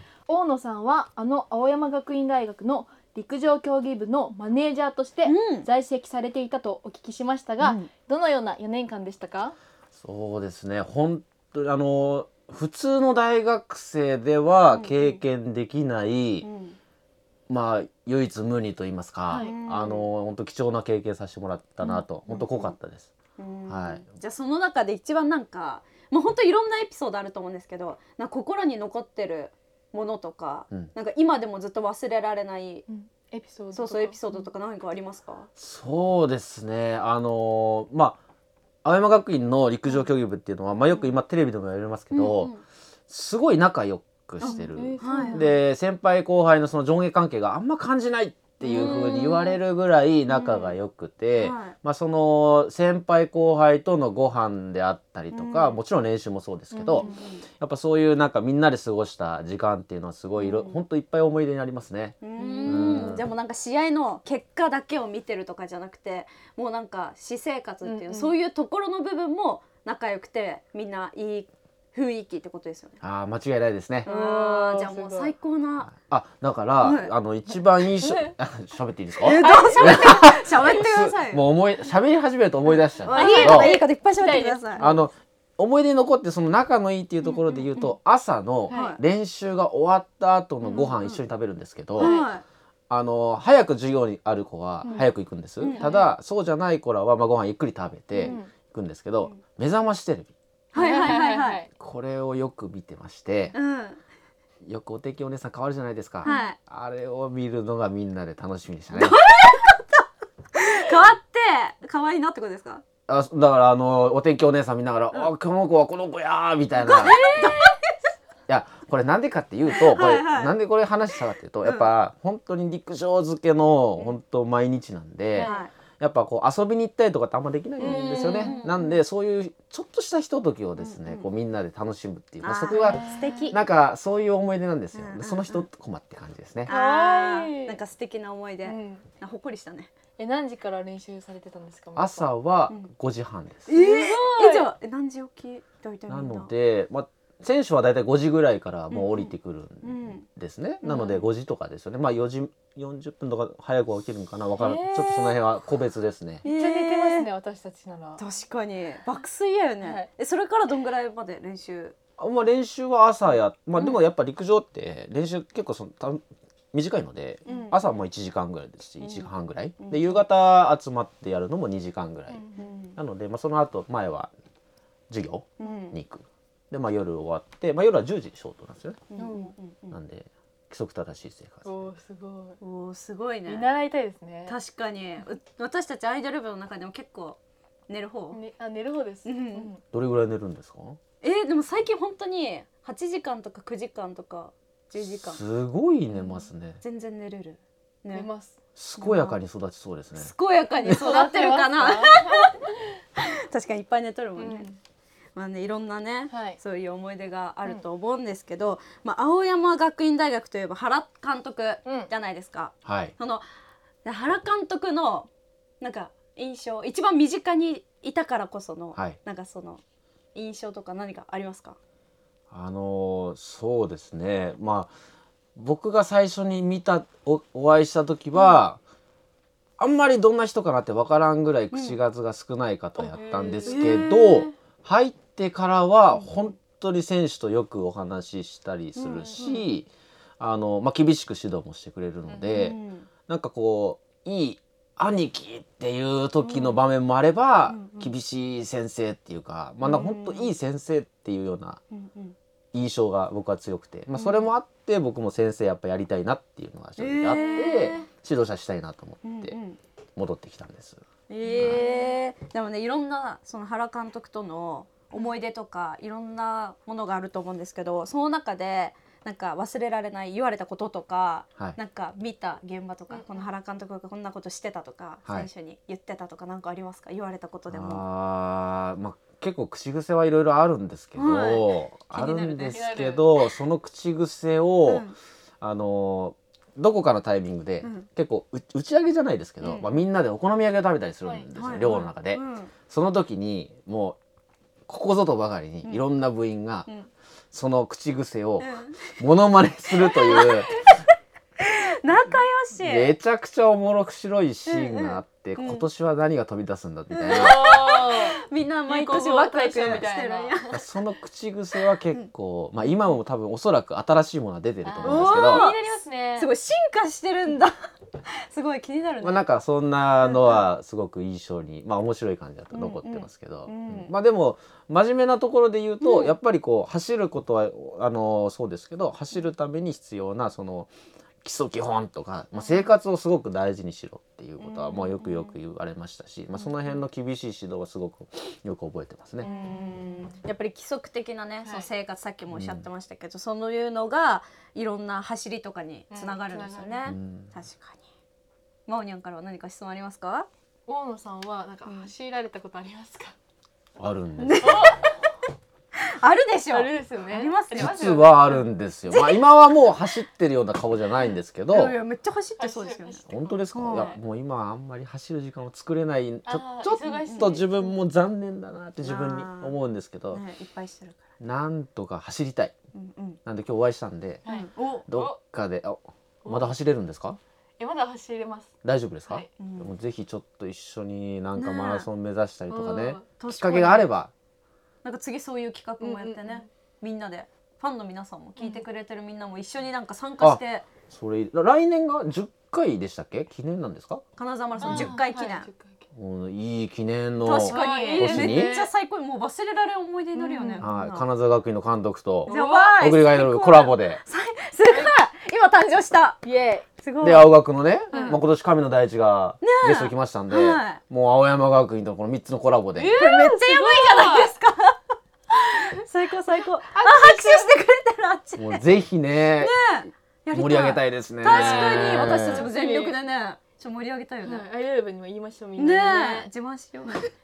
大野さんはあの青山学院大学の陸上競技部のマネージャーとしてうん在籍されていたとお聞きしましたが、うんどのような4年間でしたか、そうですね本当にあの普通の大学生ではん経験できない、うんまあ唯一無二と言いますか、はいあの本当貴重な経験させてもらったなと、本当濃かったです。うんはいじゃあその中で一番なんかもう本当いろんなエピソードあると思うんですけどなんか心に残ってるものとか、うんなんか今でもずっと忘れられないエピソードそうそうエピソードとか何かありますか、そうですねあのまあ青山学院の陸上競技部っていうのは、まあ、よく今テレビでもやりますけど、うんうんすごい仲良くしてる、はいで先輩後輩のその上下関係があんま感じないっていうふうに言われるぐらい仲が良くて、うんはいまあ、その先輩後輩とのご飯であったりとか、うんもちろん練習もそうですけど、やっぱそういうなんかみんなで過ごした時間っていうのはすごいいろ、うんほんといっぱい思い出になりますね。うんうんじゃあもうなんか試合の結果だけを見てるとかじゃなくてもうなんか私生活っていう、うんうんそういうところの部分も仲良くてみんないい雰囲気ってことですよね。あー間違いないですね。わーうんじゃあもうすごい最高なあだから、はいあの一番印象あ 喋っていいですか？えどうしゃべって 喋ってくださいもう思い喋り始めると思い出しちゃあうんいですいけこどといいこといっぱい喋ってください。あの思い出に残ってその仲のいいっていうところで言うと、朝のはい練習が終わった後のご飯一緒に食べるんですけど、はあの早く授業にある子は早く行くんです、うんただそうじゃない子らはまあご飯ゆっくり食べてうん行くんですけど、目覚ましテレビいはいはいはいはい。これをよく見てましてうん。はよくお天気お姉さん変わるじゃないですか、い。あれを見るのがみんなで楽しみでしたね。変わって可愛いなってことですか。あだからあのお天気お姉さん見ながら「あこの子はこの子やー」みたいな。いやこれなんでかっていうとこれ、はいはいなんでこれ話したかっていうとやっぱ、本当に陸上漬けの本当毎日なんで、はやっぱこう遊びに行ったりとかってあんまできないんですようんね。なんでそういうちょっとしたひとときをですね、うんうんこうみんなで楽しむっていう、まあ、あーそこが素敵なんかそういう思い出なんですようんうんう。んその人と困って感じですね。あ可愛ーいなんか素敵な思い出、うんあほっこりしたねえ何時から練習されてたんですか。朝は5時半です。ええじゃあえ何時起き大体みんなので、まあ、選手は大体5時ぐらいからもう降りてくるんですね、うんなので5時とかですよね、まあ、4時40分とか早く起きるのかなわからん、へーちょっとその辺は個別ですねめっちゃ寝てますね、私たちなら。えー確かに爆睡やよね、はいえそれからどんぐらいまで練習あまあ、練習は朝や、まあ、でもやっぱ陸上って練習結構そのた短いので、うん朝はもう1時間ぐらいですしうん1時間半ぐらい、うんで夕方集まってやるのも2時間ぐらい、うんなので、まあ、その後前は授業うんに行くで、まあ、夜終わって、まあ、夜は10時ショートなんですよね、うんうんうなんんで規則正しい生活おおーすごおーすごいい。見ね習いたいですね。確かにう私たちアイドル部の中でも結構寝る方、ねあ寝る方です。うんどれぐらい寝るんですかえーでも最近本当に8時間とか9時間とか10時間すごい寝ますね全然寝れる寝ねます。健やかに育ちそうですね健やかに育ってるか寝なてますか。 確かにいっぱい寝とるもうんね、んまあねいろんなね、はいそういう思い出があると思うんですけど、まあ青山学院大学といえば原監督うんじゃないですか、はいそので原監督のなんか印象一番身近にいたからこその、はいなんかその印象とか何かありますかあのーそうですねまあ僕が最初に見たおお会いした時は、あんまりどんな人かなって分からんぐらい口数が少ない方やったんですけど、うんへー入ってからは本当に選手とよくお話ししたりするし、あのまあ、厳しく指導もしてくれるので、うんなんかこういい兄貴っていう時の場面もあれば、うんうん厳しい先生っていうか、まあ、なんか本当いい先生っていうようなうんうん印象が僕は強くて、まあ、それもあって僕も先生やっぱやりたいなっていうのが正直あって、へー指導者したいなと思うんってうん戻ってきたんです。えー、でもねいろんなその原監督との思い出とかいろんなものがあると思うんですけどその中でなんか忘れられない言われたこととか、はいなんか見た現場とか、うんこの原監督がこんなことしてたとか、はい選手に言ってたとかなんかありますか言われたことでも。あーまあ結構口癖はいろいろあるんですけど、はあるんですけ気どその口癖うを、んあのどこかのタイミングで、うん結構う打ち上げじゃないですけど、うんまあ、みんなでお好み焼きを食べたりするんですよ、はい寮の中で、うんその時にもうここぞとばかりにいろんな部員が、うんその口癖をうんモノマネすると いう、仲良し、めちゃくちゃおもろく白いシーンがあっうんて、うん今年は何が飛び出すんだみたいな、みんな毎毎年年ワワククワワククしてしてるるんみたいなや。その口癖は結構、まあ今も多分おそらく新しいものは出てると思うんですけどあーお気ーになりますね。すごい進化してるんだ すごい気になるね、まあなんかそんなのはすごく印象に、まあ面白い感じだと残ってますけど、うんうんうんまあでも真面目なところで言うと、うんやっぱりこう走ることはあのそうですけど走るために必要なその基礎基本とか、まあ、生活をすごく大事にしろっていうことはもうよくよく言われましたし、まあ、その辺の厳しい指導はすごくよく覚えてますね。うんやっぱり規則的なね、いその生活さっきもおっしゃってましたけど、そういうのがいろんな走りとかにつながるんですよね、うん確かにまおにゃんからは何か質問ありますか大野さんはなんか走られたことありますか。ある んですあるでしょあれですよね。ありますよ実はあるんですよ。まあ今はもう走ってるような顔じゃないんですけ ど。いやめっちゃ走ってそうですよね走って本当ですか、はいい、やもう今あんまり走る時間を作れないちょあーちょ忙しいっと自分も残念だなって自分に思うんですけど、ねいっぱいしてるかなんとか走りたいらうんうんなんで今日お会いしたんではい。おどっかであまだ走れるんですかえまだ走れます。大丈夫ですか、はいうんでもぜひちょっと一緒になんかマラソン目指したりとかねねうんきっかけがあればなんか次そういう企画もやってね、うんうんうんみんなでファンの皆さんも聞いてくれてるみんなも一緒になんか参加してそれ来年が10回でしたっけ記念なんですか、金沢マラソンうん10回記念、はい10回記うん、いい記念の確はかにあいいですねめっちゃ最高もう忘れられん思い出になるよね、うんこんいな金沢学院の監督とやばい小栗がイドルコラボで。すごい今誕生した念イエすごいで青学のね、うんまあ、今年神野大地がえゲスト来ましたんで、はもう青山学院とこの3つのコラボで、これめっちゃやばいじゃないですか最高最高。あ拍手してくれたらあっちもうぜひねやりたい盛り上げたいですね確かに私たちも全力でねちょ盛り上げたいよね。はい、アイライブにも言いましょうみんねなえでね自慢しよう。